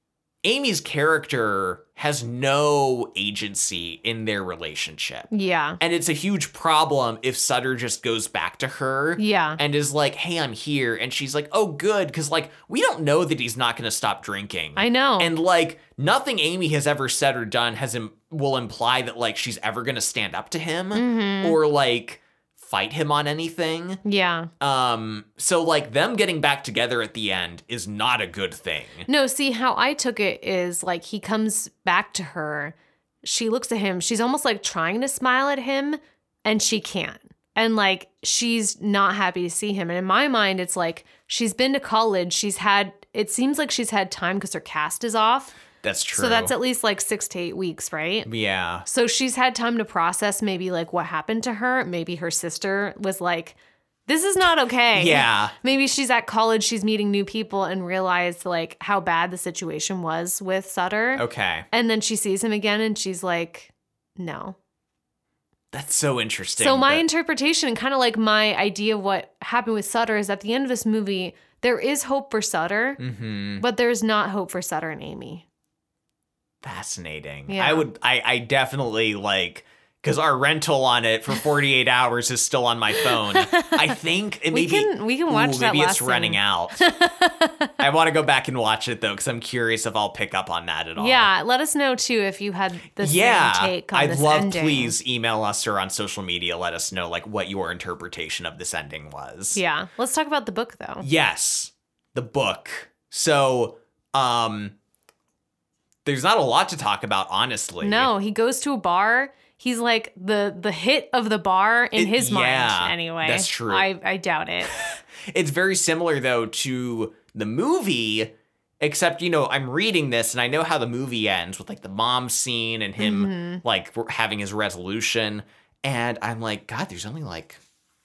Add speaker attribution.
Speaker 1: Amy's character has no agency in their relationship.
Speaker 2: Yeah.
Speaker 1: And it's a huge problem if Sutter just goes back to her
Speaker 2: Yeah.
Speaker 1: and is like, hey, I'm here. And she's like, oh, good. Cause like, we don't know that he's not gonna stop drinking.
Speaker 2: I know.
Speaker 1: And like, nothing Amy has ever said or done has Im- will imply that like she's ever gonna stand up to him
Speaker 2: Mhm.
Speaker 1: or like fight him on anything.
Speaker 2: yeah.
Speaker 1: Um, so like them getting back together at the end is not a good thing.
Speaker 2: No, see how I took it is like he comes back to her. She looks at him. She's almost like trying to smile at him and she can't. And like she's not happy to see him. And in my mind it's like she's been to college. She's had it seems like she's had time cuz her cast is off.
Speaker 1: That's true.
Speaker 2: So that's at least like six to eight weeks, right?
Speaker 1: Yeah.
Speaker 2: So she's had time to process maybe like what happened to her. Maybe her sister was like, this is not okay.
Speaker 1: Yeah.
Speaker 2: Maybe she's at college, she's meeting new people and realized like how bad the situation was with Sutter.
Speaker 1: Okay.
Speaker 2: And then she sees him again and she's like, no.
Speaker 1: That's so interesting.
Speaker 2: So my
Speaker 1: that-
Speaker 2: interpretation and kind of like my idea of what happened with Sutter is at the end of this movie, there is hope for Sutter,
Speaker 1: Mhm.
Speaker 2: but there's not hope for Sutter and Amy.
Speaker 1: fascinating.
Speaker 2: Yeah.
Speaker 1: I would I I definitely like because our rental on it for 48 hours is still on my phone. I think it
Speaker 2: we
Speaker 1: maybe
Speaker 2: can we can watch
Speaker 1: Ooh,
Speaker 2: that
Speaker 1: maybe
Speaker 2: last
Speaker 1: it's running
Speaker 2: scene.
Speaker 1: out. I want to go back and watch it though, because I'm curious if I'll pick up on that at all.
Speaker 2: Yeah, let us know too if you had the
Speaker 1: yeah.
Speaker 2: same take on
Speaker 1: I'd
Speaker 2: this
Speaker 1: love.
Speaker 2: ending.
Speaker 1: Please email us or on social media. Let us know like what your interpretation of this ending was.
Speaker 2: Yeah, let's talk about the book though.
Speaker 1: Yes, the book. So, um, there's not a lot to talk about, honestly.
Speaker 2: No, he goes to a bar. He's like the the hit of the bar in
Speaker 1: It-
Speaker 2: his
Speaker 1: yeah,
Speaker 2: mind anyway.
Speaker 1: that's true.
Speaker 2: I I doubt it.
Speaker 1: It's very similar though to the movie, except you know I'm reading this and I know how the movie ends with like the mom scene and him
Speaker 2: Mm-hmm.
Speaker 1: like having his resolution, and I'm like, God, there's only like,